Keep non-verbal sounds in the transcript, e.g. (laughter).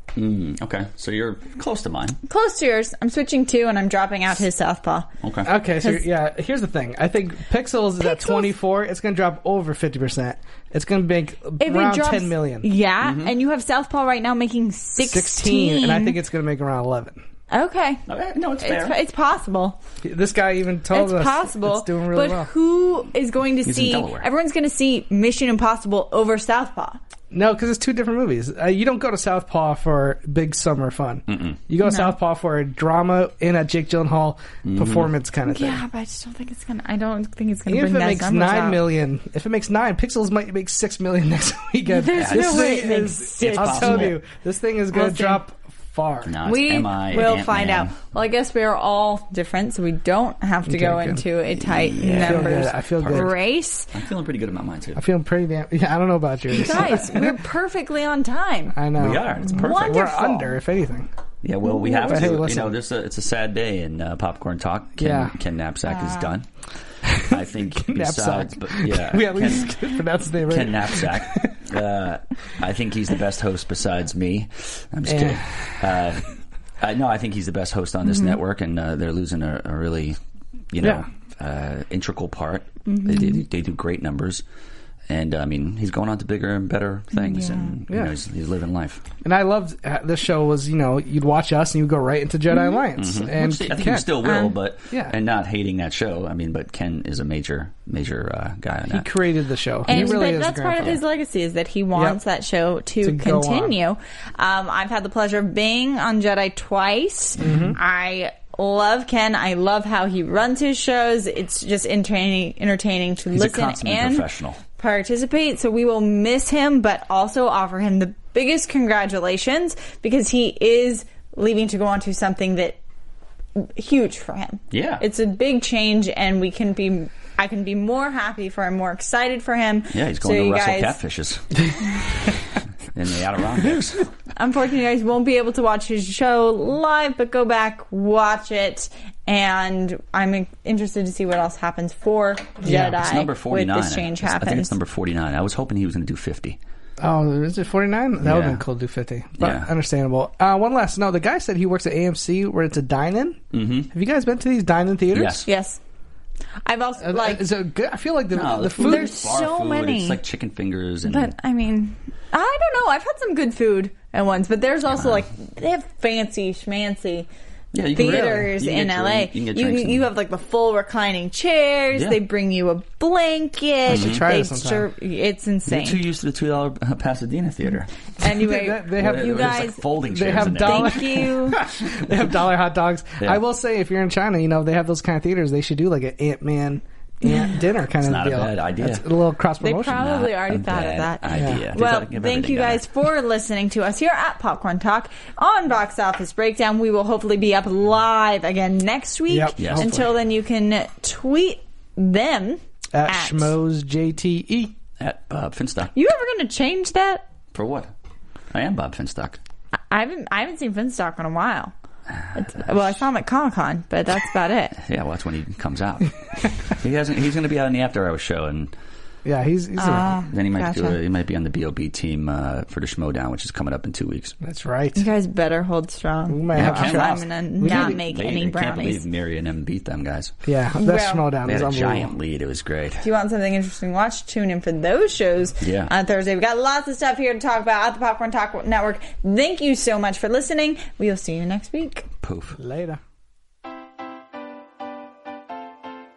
Mm, okay, so you're close to mine. Close to yours. I'm switching two, and I'm dropping out his southpaw. Okay. Okay, so yeah, here's the thing. I think Pixels is at 24. It's going to drop over 50%. It's going to make If it around drops, 10 million. Yeah, and you have southpaw right now making 16. 16, and I think it's going to make around 11. Okay. Okay, no, it's fair. eh, It's, possible. This guy even told it's us possible. it's doing really but well. who is going to He's in see? Delaware. Everyone's going to see Mission Impossible over Southpaw. No, because it's two different movies. Uh, you don't go to Southpaw for big summer fun. You go to No. Southpaw for a drama in a Jake Gyllenhaal Mm-hmm. Mhm. performance kind of thing. Yeah, Ah, but I just don't think it's gonna. I don't think it's gonna Even if bring it that makes numbers nine out. million, if it makes nine, Pixels might make six million (laughs) next weekend. There's This no way thing it is- makes six. I'll tell you, Possible. this thing is going We'll to see. drop far. we will find out. Well, I guess we are all different, so we don't have to Okay, go good. into a tight Yeah. I feel numbers good. I feel good. (laughs) race. I'm feeling pretty good about mine too. I feel pretty damn. Yeah, I don't know about you Guys, we're perfectly on time. I know We are. It's perfect. We're Wonderful. under, if anything. Yeah, well, we have But to. hey, you listen. know, there's a, it's a sad day in uh, popcorn talk. Ken, Yeah. Ken Knapsack is Ah. (laughs) done. I think besides, Knapsack. but (laughs) yeah, we at Ken- least pronounce his name right. (laughs) Ken Knapsack. Uh, I think he's the best host besides me. I'm just Yeah. kidding. Eh. Uh, I, no, I think he's the best host on this Mhm. network, and uh, they're losing a, a really, you know, uh, integral part. Mm-hmm. They, they, do- they do great numbers, and I mean, he's going on to bigger and better things, and you Yeah. know, he's, he's living life. And I loved uh, this show was you know you'd watch us and you'd go right into Mm-hmm. Jedi Alliance Mhm. and Which I think Ken. we still will, but yeah. and not hating that show. I mean, but Ken is a major, major uh, guy on he that. created the show. And he really but is that's the part of his grandfather. legacy is that he wants that show to, To go on. continue. Um, I've had the pleasure of being on Jedi twice. Mhm. I love Ken. I love how he runs his shows. It's just entertaining, entertaining to He's a listen consummate and professional. participate. So we will miss him, but also offer him the biggest congratulations because he is leaving to go on to something that huge for him. Yeah. It's a big change and we can be I can be more happy for him, more excited for him. Yeah, he's So going you to wrestle guys- catfishes (laughs) in the Adirondacks. Unfortunately, you guys won't be able to watch his show live, but go back, watch it, and I'm interested to see what else happens for Jedi it's number with forty-nine. this change I- I happens. think it's number forty-nine. I was hoping he was going to do fifty. Oh, is it 49? That would have Yeah. been cool to do 50. But Yeah. understandable. Uh, one last note. The guy said he works at AMC where it's a dine-in. Mm-hmm. Have you guys been to these dine-in theaters? Uh, Yes. Yes. I've also, like... Is it good? I feel like the, the food... There's so many. It's like chicken fingers and But I mean, I don't know. I've had some good food at once, but there's also like they have fancy schmancy Yeah, you can really- theaters you can in get LA. drink- you can get you, drinks you and- have like the full reclining chairs. Yeah. They bring you a blanket. I should try They this sometime. serve- It's You're too insane. used to the two dollar Pasadena theater. Anyway, They- they have- you There's, like, guys. folding they chairs have in there. dollar- Thank (laughs) you. (laughs) they have dollar hot dogs. Yeah. I will say, if you're in China, you know, they have those kind of theaters. They should do like an Ant-Man (laughs) Ant dinner kind It's of not a deal. bad idea. That's a little They cross-promotion. probably already thought of that. idea. They Well, thought of thank you everything, guys for listening to us here at Popcorn Talk on Box Office Breakdown. We will hopefully be up live again next week. Yep, yes. Until then, you can tweet them. At, Schmoes E. JTE. At Bob Finstock. You ever going to change that? For what? I am Bob Finstock. I- I haven't I haven't seen Finstock in a while. It's- well, I saw him at Comic Con, but that's about it. Yeah, well, that's when he comes (laughs) out. he hasn't. He's going to be out in the after hours show, and Yeah, he's... he's Ah, around. then he might do. gotcha. A, he might be on the Bob team uh, for the Schmodown, which is coming up in two weeks. That's right. You guys better hold strong. We might have Because to- I'm gonna We not need- make They- any I can't brownies. believe Mary and them beat them guys. Yeah, that Well- Schmodown They is had a unbelievable. giant lead. It was great. If you want something interesting to watch, tune in for those shows Yeah. on Thursday. We've got lots of stuff here to talk about at the Popcorn Talk Network. Thank you so much for listening. We will see you next week. Poof. Later.